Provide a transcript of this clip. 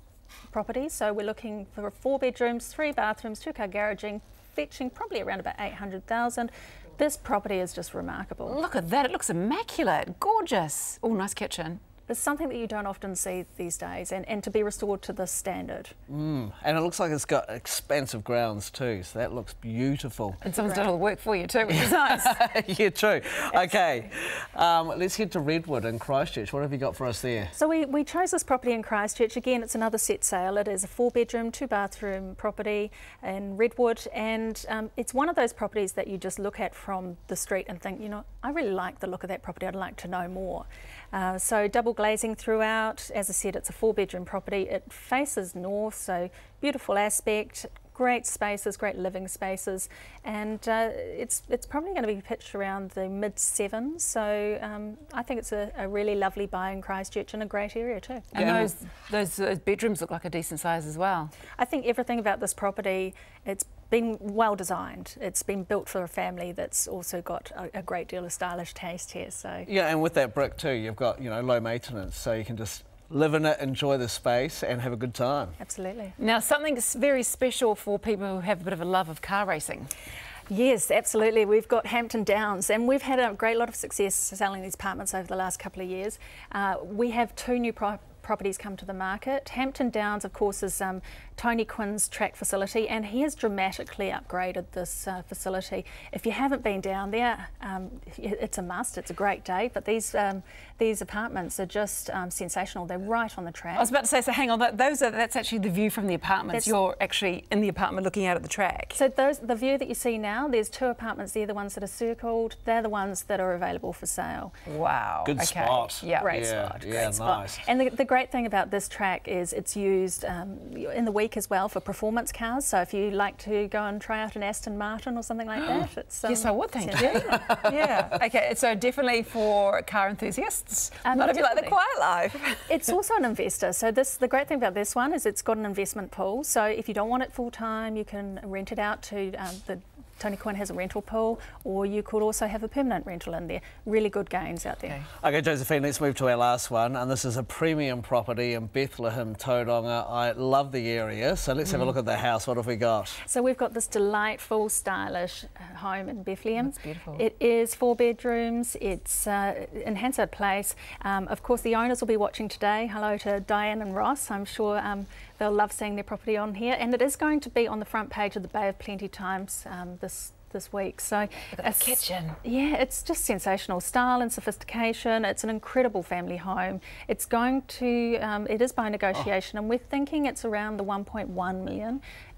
property, so we're looking for four bedrooms, three bathrooms, two car garaging, fetching probably around about 800,000. This property is just remarkable. Look at that, it looks immaculate, gorgeous. Oh, nice kitchen. It's something that you don't often see these days, and, and to be restored to this standard. Mm. And it looks like it's got expansive grounds too, so that looks beautiful. And someone's done all the work for you too, which is nice. yeah, true. Okay, um, let's head to Redwood in Christchurch. What have you got for us there? So we, we chose this property in Christchurch. Again, it's another set sale. It is a four bedroom, two bathroom property in Redwood. And um, it's one of those properties that you just look at from the street and think, you know, I really like the look of that property. I'd like to know more. Uh, so double glazing throughout. As I said, it's a four bedroom property. It faces north, so beautiful aspect, great spaces, great living spaces, and uh, it's it's probably going to be pitched around the mid sevens. So um, I think it's a, a, really lovely buy in Christchurch and a great area too. And yeah. those, those those bedrooms look like a decent size as well. I think everything about this property it's been well designed. It's been built for a family that's also got a, a, great deal of stylish taste here. So yeah, and with that brick too, you've got you know low maintenance, so you can just live in it, enjoy the space, and have a good time. Absolutely. Now, something very special for people who have a bit of a love of car racing. Yes, absolutely. We've got Hampton Downs, and we've had a great lot of success selling these apartments over the last couple of years. Uh, we have two new pro properties come to the market. Hampton Downs, of course, is um, Tony Quinn's track facility, and he has dramatically upgraded this uh, facility. If you haven't been down there, um, it's a must. It's a great day, but these um, these apartments are just um, sensational. They're right on the track. I was about to say, so hang on, that, those are that's actually the view from the apartments. That's, You're actually in the apartment looking out at the track. So those the view that you see now, there's two apartments. They're the ones that are circled. They're the ones that are available for sale. Wow. Good okay. spot. Yeah. Great yeah, spot. Yeah, great nice. Spot. And the, the great thing about this track is it's used um, in the week as well for performance cars. So if you like to go and try out an Aston Martin or something like that, it's um, yes, I would think. Yeah. yeah. Okay. So definitely for car enthusiasts. Um, Not if you like the quiet life. it's also an investor. So this the great thing about this one is it's got an investment pool. So if you don't want it full time, you can rent it out to um, the Tony Quinn has a rental pool, or you could also have a permanent rental in there. Really good gains out there. Okay, okay Josephine, let's move to our last one. And this is a premium property in Bethlehem, Tauranga. I love the area, so let's mm. have a mm. look at the house. What have we got? So we've got this delightful, stylish uh, home in Bethlehem. That's beautiful. It is four bedrooms. It's uh, in Hansard Place. Um, of course, the owners will be watching today. Hello to Diane and Ross. I'm sure um, they'll love seeing their property on here. And it is going to be on the front page of the Bay of Plenty Times um, this this week. So a kitchen. Yeah, it's just sensational style and sophistication. It's an incredible family home. It's going to, um, it is by negotiation, oh. and we're thinking it's around the 1.1 million